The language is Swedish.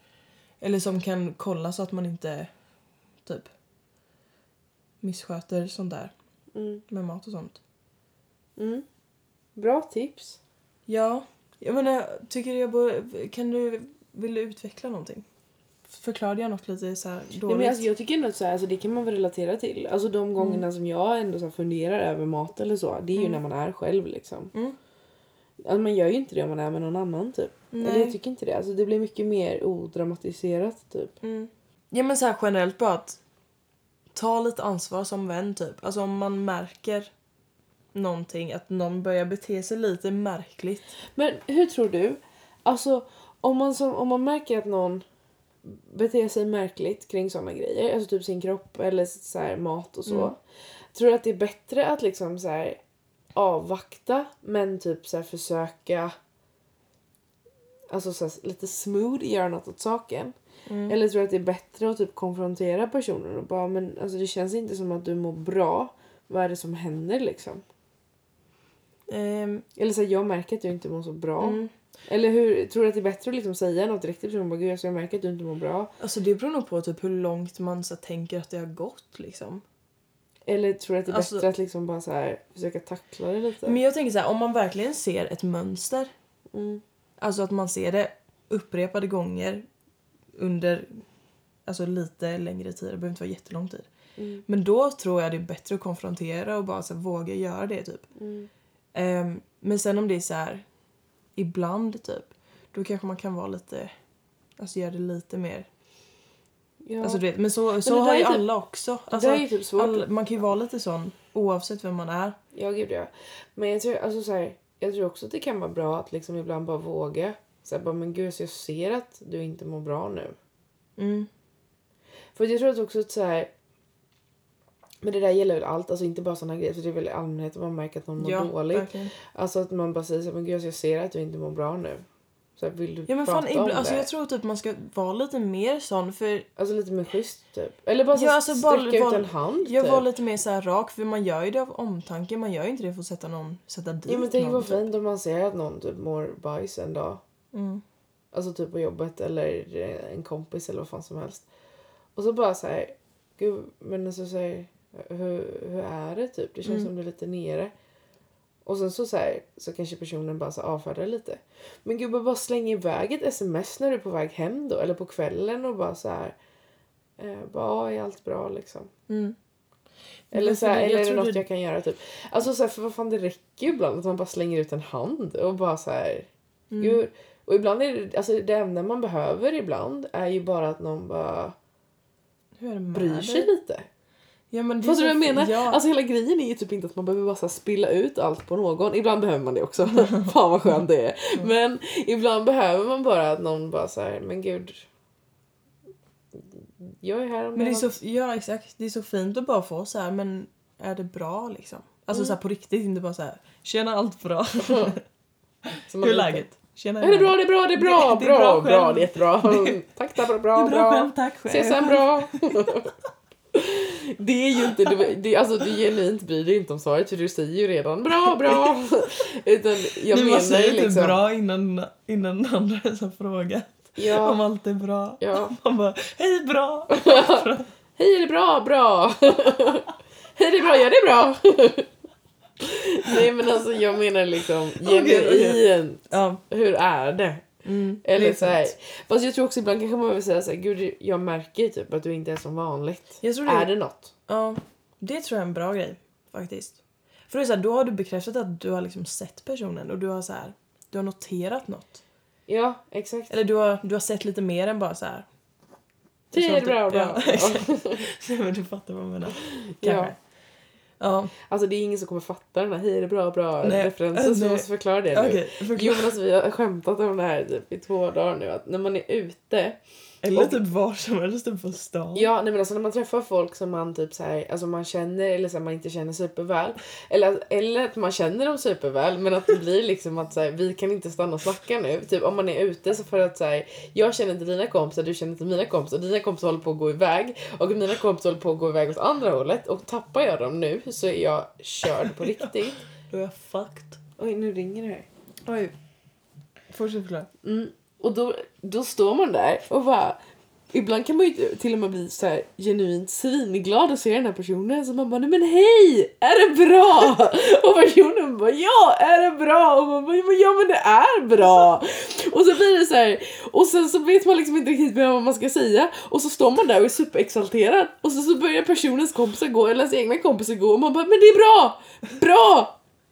Eller som kan kolla så att man inte typ missköter sånt där Mm. med mat och sånt. Mm. Bra tips. Ja, jag menar, tycker jag bör, kan du, vill du utveckla någonting? Förklarade jag något lite så här dåligt? Nej, men alltså, jag tycker ändå att så här, alltså, det kan man väl relatera till. Alltså de gångerna som jag ändå så här, funderar över mat eller så. Det är ju Mm. när man är själv liksom. Mm. Alltså, man gör ju inte det om man är med någon annan typ. Eller jag Nej. tycker inte det. Alltså det blir mycket mer odramatiserat typ. Mm. Ja men så här generellt bara att ta lite ansvar som vän typ. Alltså om man märker någonting, att någon börjar bete sig lite märkligt. Men hur tror du? Alltså om man, som, om man märker att någon beter sig märkligt kring sådana grejer, alltså typ sin kropp eller så här, mat och så. Mm. Tror du att det är bättre att liksom så här, avvakta men typ så här, försöka alltså så här, lite smooth göra något åt saken? Mm. Eller tror du att det är bättre att typ konfrontera personen och bara men alltså det känns inte som att du mår bra. Vad är det som händer liksom? Ehm, Eller så här, jag märker att du inte mår så bra. mm. Eller hur, tror du att det är bättre att liksom säga något direkt till personen? Bara, Gud, alltså jag märker att du inte mår bra. Alltså det beror nog på typ hur långt man så här, tänker att det har gått liksom. Eller tror du att det är Alltså- bättre att liksom bara så här, försöka tackla det lite? Men jag tänker så här, om man verkligen ser ett mönster Mm. Alltså att man ser det upprepade gånger under alltså lite längre tid. Det behöver inte vara jättelång tid. Mm. Men då tror jag det är bättre att konfrontera och bara så här, våga göra det. typ. Mm. Ehm, men sen om det är så här ibland typ. Då kanske man kan vara lite, alltså göra det lite mer. Ja. Alltså, du vet, men så, så det där har ju är typ- alla också. det Alltså, där är ju typ svårt. all, man kan ju vara lite sån oavsett vem man är. Ja, gud ja. Men jag tror, alltså, så här, jag tror också att det kan vara bra att liksom ibland bara våga. Så här, bara, men gud, så jag ser att du inte mår bra nu. Mm. För jag tror att också att så här. Men det där gäller väl allt, alltså inte bara såna grejer. För det är väl i allmänhet att man märker att någon mår Ja, dåligt. verkligen. Alltså att man bara säger så här, men gud, alltså, jag ser att du inte mår bra nu. Så här, vill du Ja men fan, prata om ibland, det? alltså, jag tror typ man ska vara lite mer sån för Alltså lite mer schysst typ. Eller bara, så Ja, här alltså, bara- sträcka ut bara- en hand Jag typ. var lite mer så här rak för man gör ju det av omtanke. Man gör ju inte det för att sätta någon, sätta dit ja, men tänk någon. vad fint om man ser att någon typ mår bajs en dag. Mm. Alltså typ på jobbet eller eh, en kompis eller vad fan som helst. Och så bara så här, gud men alltså så här, hur, hur är det typ? Det känns Mm. som du är lite nere. Och sen så, så, här, så kanske personen bara så här avfärdar lite. Men gud bara släng iväg ett sms när du är på väg hem då eller på kvällen och bara så här. Eh, bara "Ja, är allt bra liksom. Mm. Eller, Men så här, för det- jag eller är det tror något det- jag kan göra? Typ. Alltså så här, för vad fan det räcker ju ibland att man bara slänger ut en hand och bara så här. Mm. Gud. Och ibland är det, alltså det enda man behöver ibland är ju bara att någon bara Hur är det med bryr dig? sig lite. Ja, men det är Fast så- du vad jag menar? Ja. Alltså hela grejen är ju typ inte att man behöver bara så här spilla ut allt på någon. Ibland behöver man det också. Fan vad skönt det är. Mm. Men ibland behöver man bara att någon bara så här, men gud. Jag är här om men det är något." så, ja exakt. Det är så fint att bara få så här men är det bra liksom? Alltså Mm. så här på riktigt inte bara så här tjena allt bra. Så man Hur är inte- läget? Tjena Ja, det är bra, det är bra, det är bra, Det- det är bra bra, bra, själv. det är jättebra. Tack, tack, bra, Det bra, är bra själv, bra. tack själv. Ses sen, bra. Det är ju inte, det, det, alltså du genuint bryr dig inte om svaret för du säger ju redan bra, bra. Utan jag Nej, men alltså, menar man ju säger inte liksom. typ bra innan, innan den andra ens har frågat om Ja, allt är bra. ja. Man bara hej bra. Hej, är det bra, bra. Hej, det är bra, ja det är bra. Nej men alltså jag menar liksom genuint. Okej, okej. Ja. Hur är det? Mm, det Eller är så här, fint. fast jag tror också ibland kanske man vill säga så här, gud jag märker typ att du inte är som vanligt. Jag tror det Är det något? Ja, det tror jag är en bra grej faktiskt. För det är så här, då har du bekräftat att du har liksom sett personen och du har så här, du har noterat något. Ja, exakt. Eller du har, du har sett lite mer än bara så här. Det är sånt- bra, bra. Ja, exakt. Nej, men du fattar vad jag menar. Kanske. Ja, Alltså det är ingen som kommer fatta den här hej det är bra, bra Nej, referensen så nej. vi måste förklara det nu. okej. förklara. Jo men alltså vi har skämtat om det här typ, i två dagar nu att när man är ute Eller och- typ var som helst typ på stan. Ja, nej men alltså när man träffar folk som man typ så här, alltså man känner eller så här, man inte känner superväl. Eller, eller att man känner dem superväl men att det blir liksom att så här, vi kan inte stanna och snacka nu. Typ om man är ute så för att så här, jag känner inte dina kompisar, du känner inte mina kompisar. Dina kompisar håller på att gå iväg och mina kompisar håller på att gå iväg åt andra hållet. Och tappar jag dem nu så är jag körd på riktigt. Då är jag fucked. Oj, nu ringer det här. Oj. Fortsätt förklara. Mm. Och då, då står man där och bara... Ibland kan man ju till och med bli så här genuint svinglad och se den här personen. Så man bara, nej men hej! Är det bra? och personen bara, ja! Är det bra? Och man bara, "Ja, men- ja men det är bra! och så blir det så här. Och sen så vet man liksom inte riktigt vad man ska säga. Och så står man där och är superexalterad. Och så, så börjar personens kompisar gå, eller ens egna kompisar gå. Och man bara, men det är bra! Bra!